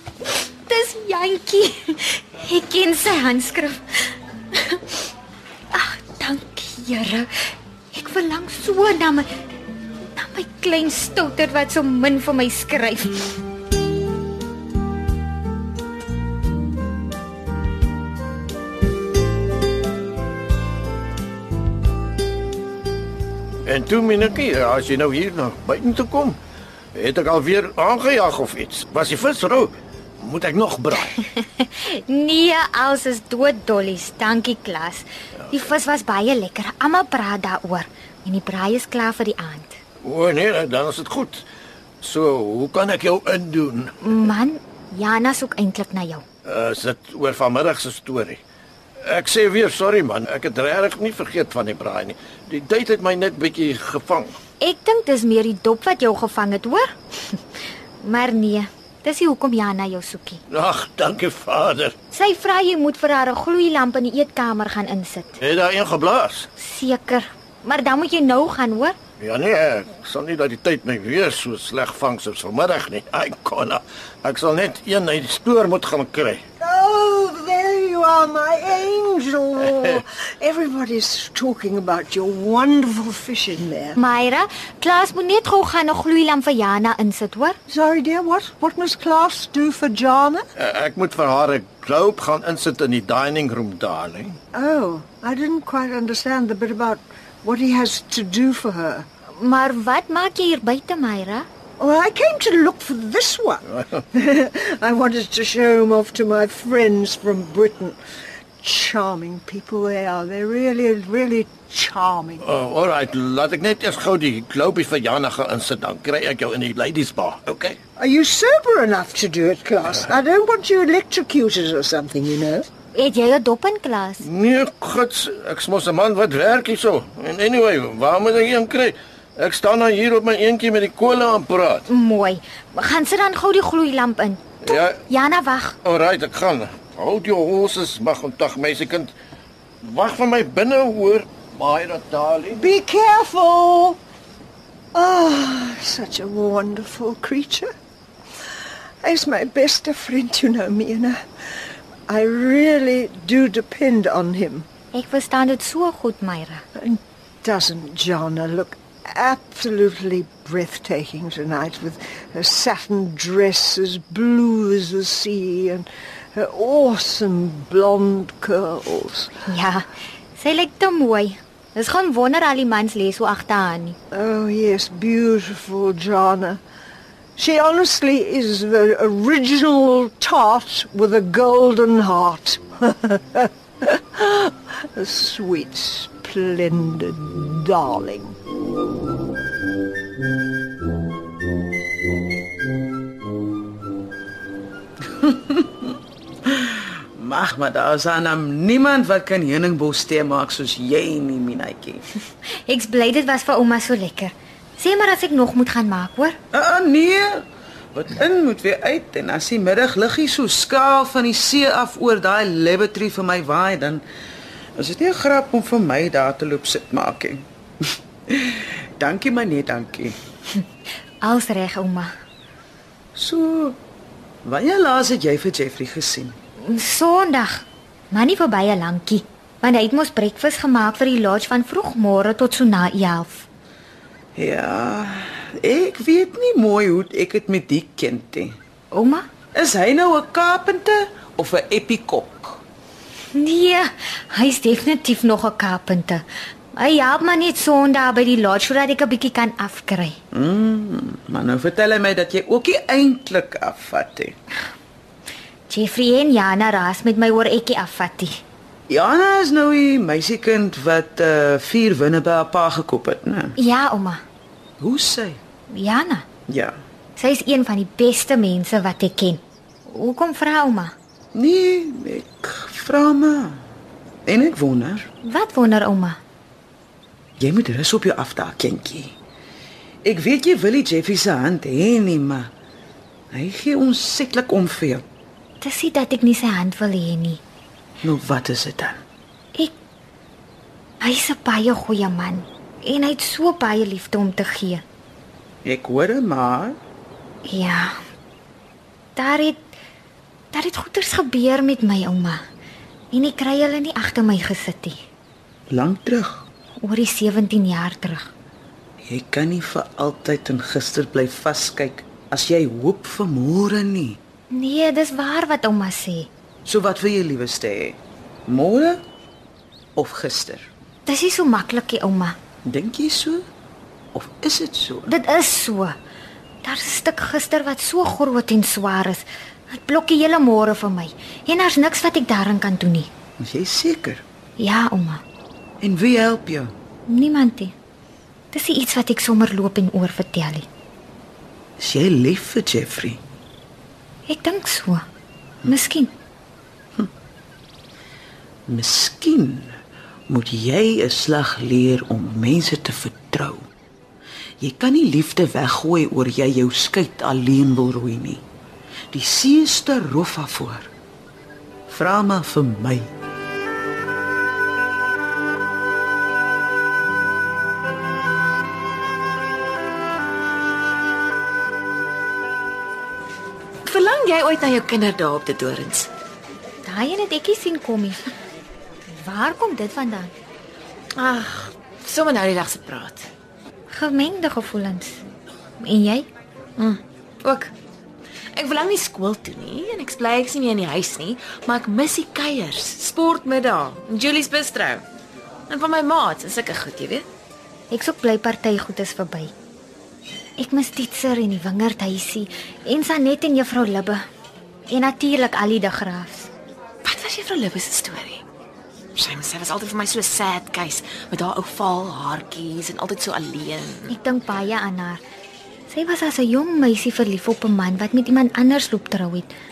Dis Jantjie. Ek ken sy handskrif. Ag, dankie Here. Ek verlang so na my na my klein stouter wat so min vir my skryf. En toe minnetjie, ja, as jy nou hier na buite toe kom, het ek alweer aangejaag of iets. Was die vis rou? Moet ek nog braai? Nee, als is dood dollies. Dankie Klas. Die vis was baie lekker. Almal praat daaroor en die braai is klaar vir die aand. nee, O nee, dan is dit goed. So, hoe kan ek jou indoen? Eh, Man, Jana soek eintlik na jou. Is dit oor vanmiddag se storie? Ek sê weer sorry man, ek het regtig nie vergeet van die braai nie. Die tyd het my net bietjie gevang. Ek dink dis meer die dop wat jou gevang het, hoor? maar nee, dis nie hoekom Jana jou soekie. Ag, dankie Vader. Sy vra jy moet vir haar 'n gloeilamp in die eetkamer gaan insit. Het daar een geblaas? Seker, maar dan moet jy nou gaan, hoor? Ja nee, ek sal nie dat die tyd my weer so sleg vang soos vanmiddag nie. Ai konna. Ek sal net een uit die stoor moet gaan kry. Oh, there you are, my angel. Everybody's talking about your wonderful fishing there. Myra, Klaas moet net gou gaan 'n gloeilamp vir Jana insit, hoor? Sorry, dear, what? What must Klaas do for Jana? Eh, Ek moet vir haar 'n globe gaan insit in die dining room nee. darling. Oh, I didn't quite understand the bit about what he has to do for her. Maar wat maak jy hier buite, Myra? Well, I came to look for this one. I wanted to show him off to my friends from Britain. Charming people they are. They're really, really charming. Oh, alright, laat ek net eers gou die globie vir Jana gaan insit dan kry ek jou in die ladies bar. Okay. Are you sober enough to do it, Klaas? I don't want you electrocuted or something, you know. Het jy 'n dop in, Klaas? Nee, guts, ek's mos 'n man wat werk hierso. En anyway, waar moet ek een kry? Ek staan nou hier op my eentjie met die kolle aan praat. Mooi. Gaan sit dan gou die gloeilamp in. Ja, Jana wag. alright, ek gaan. Hou jou horses, mag ondag meisiekind. Wag vir my binne hoor, Myra darling. Be careful. Ah, such a wonderful creature. He's my best friend, you know, Mina. I really do depend on him. Ek verstaan dit so goed, Myra. And doesn't Jana look absolutely breathtaking tonight with her satin dress as blue as the sea and her awesome blonde curls? Ja. Sy lyk te mooi. Dis gaan wonder al die mans lê so agter haar nie. Oh, yes, beautiful Jana. She honestly is the original tart with a golden heart. a sweet, splendid darling. Mag maar daar is aan hom niemand wat kan heuningbos tee maak soos jy nie, Minatjie. Ek's bly dit was vir ouma so lekker. Sê maar as ek nog moet gaan maak, hoor? Ah ah, nee. Wat in moet weer uit en as die middagliggie so skaal van die see af oor daai Liberty vir my waai, dan is dit nie 'n grap om vir my daar te loop sit maak nie. dankie maar nee, dankie. Als reg, ouma. So wanneer laas het jy vir Jeffrey gesien? Sondag. Maar nie vir baie lankie, want hy het mos breakfast gemaak vir die lodge van vroegmôre tot so na 11. Ja, ek weet nie mooi hoe ek dit met die kind het. Ouma? Is hy nou 'n kapenter of 'n epikok? Nee, hy's definitief nog 'n kapenter. Hy help maar net Sondag by die lodge sodat ek 'n bietjie kan afkry. Maar nou vertel hy my dat jy ook nie eintlik afvat nie. Jeffrey en Jana raas met my oor ekkie afvatty. Jana is nou die meisiekind wat uh vier winne by haar pa gekoop het, né? Ja, ouma. Hoe sê? Jana, Ja. sy is een van die beste mense wat ek ken. Hoekom vra ouma? Nee, ek vra my. En ek wonder, Wat wonder ouma? jy moet rus op jou afdaag, kindjie. Ek weet jy wil nie Jeffie se hand hê nie, maar hy gee onsetlik om vir jou. Dis nie dat ek nie sy hand wil hê nie. Nou wat is dit dan? Ek hy's 'n baie goeie man en hy het so baie liefde om te gee. Ek hoor hom maar. Ja. Daar het daar het goeters gebeur met my ouma. En ek kry hulle nie agter my gesit nie. Lank terug. Oor die 17 jaar terug. Jy kan nie vir altyd in gister bly vaskyk as jy hoop vir môre nie. Nee, dis waar wat ouma sê. So wat wil jy liewerste hê? Môre of gister? Dis nie so maklik nie, ouma. Dink jy so? Of is dit so? Dit is so. Daar's 'n stuk gister wat so groot en swaar is. Dit blok die hele môre vir my. En daar's niks wat ek daarin kan doen nie. Is jy seker? Ja, ouma. En wie help jou? Niemand nie. Dis nie iets wat ek sommer loop en oor vertel nie. Is jy lief vir Jeffrey? Ek dink so. Miskien. Miskien moet jy 'n slag leer om mense te vertrou. Jy kan nie liefde weggooi oor jy jou skeit alleen wil roei nie. Die see ste rof daarvoor. Vra maar vir my. Verlang jy ooit na jou kinderdae op die dorings? Daai een het ek nie sien kom nie. Waar kom dit vandaan? Ag, sommer nou die dag se praat. Gemengde gevoelens. En jy? Ook. Ek verlang nie skool toe nie en ek is bly ek is nie meer in die huis nie, maar ek mis die kuiers, sportmiddag, Julie's Bistro. En van my maats en sulke goed, jy weet. Ek sou bly party goed is verby. Ek mis Titser en die wingerdhuisie en Sanet en juffrou Libbe en natuurlik al die de graafs. Wat was juffrou Lippe se storie? Sy mens sy was altyd vir my so sad case met haar ou vaal haartjies en altyd so alleen. Ek dink baie aan haar. Sy was as 'n jong meisie verlief op 'n man wat met iemand anders loop trou het